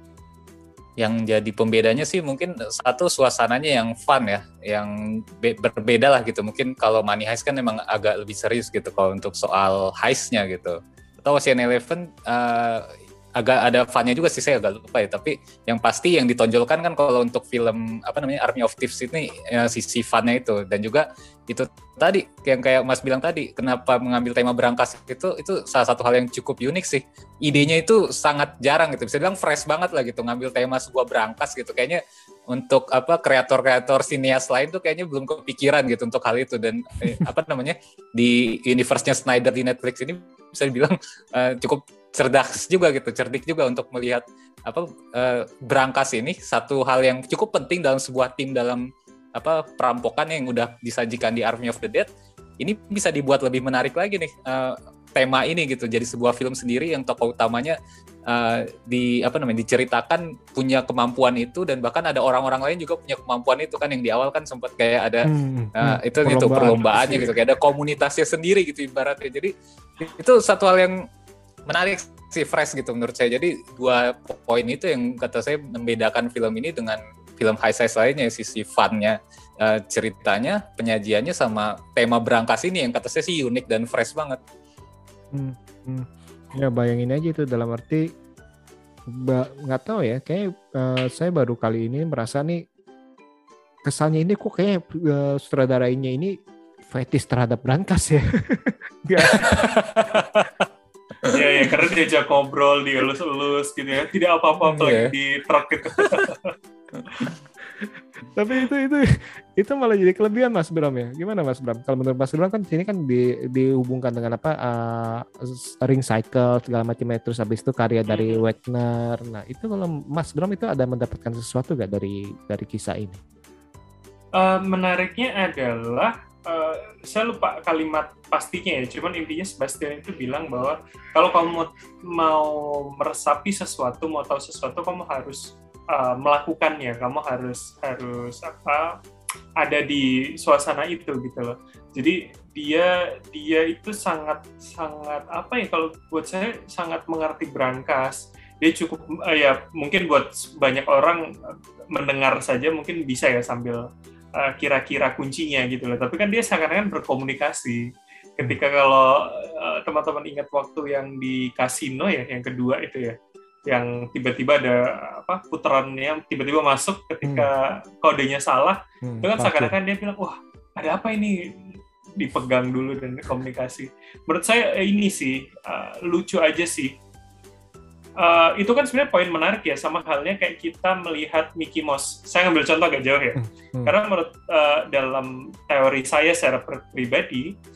Yang jadi pembedanya sih mungkin satu suasananya yang fun ya, yang be berbeda lah gitu. Mungkin kalau Money Heist kan memang agak lebih serius gitu kalau untuk soal heistnya gitu. Atau Ocean Eleven uh, agak ada funnya juga sih saya agak lupa ya. Tapi yang pasti yang ditonjolkan kan kalau untuk film apa namanya Army of Thieves ini ya, sisi funnya itu. Dan juga itu tadi yang kayak Mas bilang tadi kenapa mengambil tema berangkas itu itu salah satu hal yang cukup unik sih. Idenya itu sangat jarang gitu. Bisa bilang fresh banget lah gitu ngambil tema sebuah berangkas gitu. Kayaknya untuk apa kreator-kreator sinias lain tuh kayaknya belum kepikiran gitu untuk hal itu. Dan eh, apa namanya di universe-nya Snyder di Netflix ini bisa dibilang uh, cukup cerdas juga gitu, cerdik juga untuk melihat apa uh, berangkas ini. Satu hal yang cukup penting dalam sebuah tim dalam apa perampokan yang udah disajikan di Army of the Dead ini bisa dibuat lebih menarik lagi nih uh, tema ini gitu. Jadi sebuah film sendiri yang tokoh utamanya uh, di apa namanya diceritakan punya kemampuan itu dan bahkan ada orang-orang lain juga punya kemampuan itu kan yang di awal kan sempat kayak ada hmm, uh, itu perlombaan. itu perlombaannya gitu kayak ada komunitasnya sendiri gitu ibaratnya. Jadi itu satu hal yang menarik sih fresh gitu menurut saya. Jadi dua poin itu yang kata saya membedakan film ini dengan film high size lainnya sisi funnya uh, ceritanya penyajiannya sama tema berangkas ini yang kata saya sih unik dan fresh banget. Hmm, hmm. Ya bayangin aja itu dalam arti nggak tahu ya kayak uh, saya baru kali ini merasa nih kesannya ini kok kayak uh, sutradarainya ini fetis terhadap berangkas ya. Iya ya karena diajak ngobrol, dielus-elus gitu ya. Tidak apa-apa yeah. di truk gitu. Tapi itu itu itu malah jadi kelebihan Mas Bram ya. Gimana Mas Bram? Kalau menurut Mas Bram kan sini kan di, dihubungkan dengan apa uh, ring cycle segala macamnya terus habis itu karya dari hmm. Wagner. Nah, itu kalau Mas Bram itu ada mendapatkan sesuatu gak dari dari kisah ini? Uh, menariknya adalah uh, saya lupa kalimat pastinya ya, cuman intinya Sebastian itu bilang bahwa kalau kamu mau meresapi sesuatu, mau tahu sesuatu, kamu harus uh, melakukannya, kamu harus harus apa ada di suasana itu gitu loh. Jadi dia dia itu sangat sangat apa ya kalau buat saya sangat mengerti berangkas. Dia cukup uh, ya mungkin buat banyak orang mendengar saja mungkin bisa ya sambil kira kira-kira kuncinya gitu loh. Tapi kan dia seakan-akan berkomunikasi. Ketika kalau uh, teman-teman ingat waktu yang di kasino ya yang kedua itu ya yang tiba-tiba ada apa putarannya tiba-tiba masuk ketika hmm. kodenya salah hmm, itu kan seakan-akan dia bilang wah ada apa ini? Dipegang dulu dan komunikasi. Menurut saya ini sih uh, lucu aja sih uh, itu kan sebenarnya poin menarik ya sama halnya kayak kita melihat Mickey Mouse. Saya ngambil contoh agak jauh ya. Hmm, hmm. karena menurut uh, dalam teori saya secara pribadi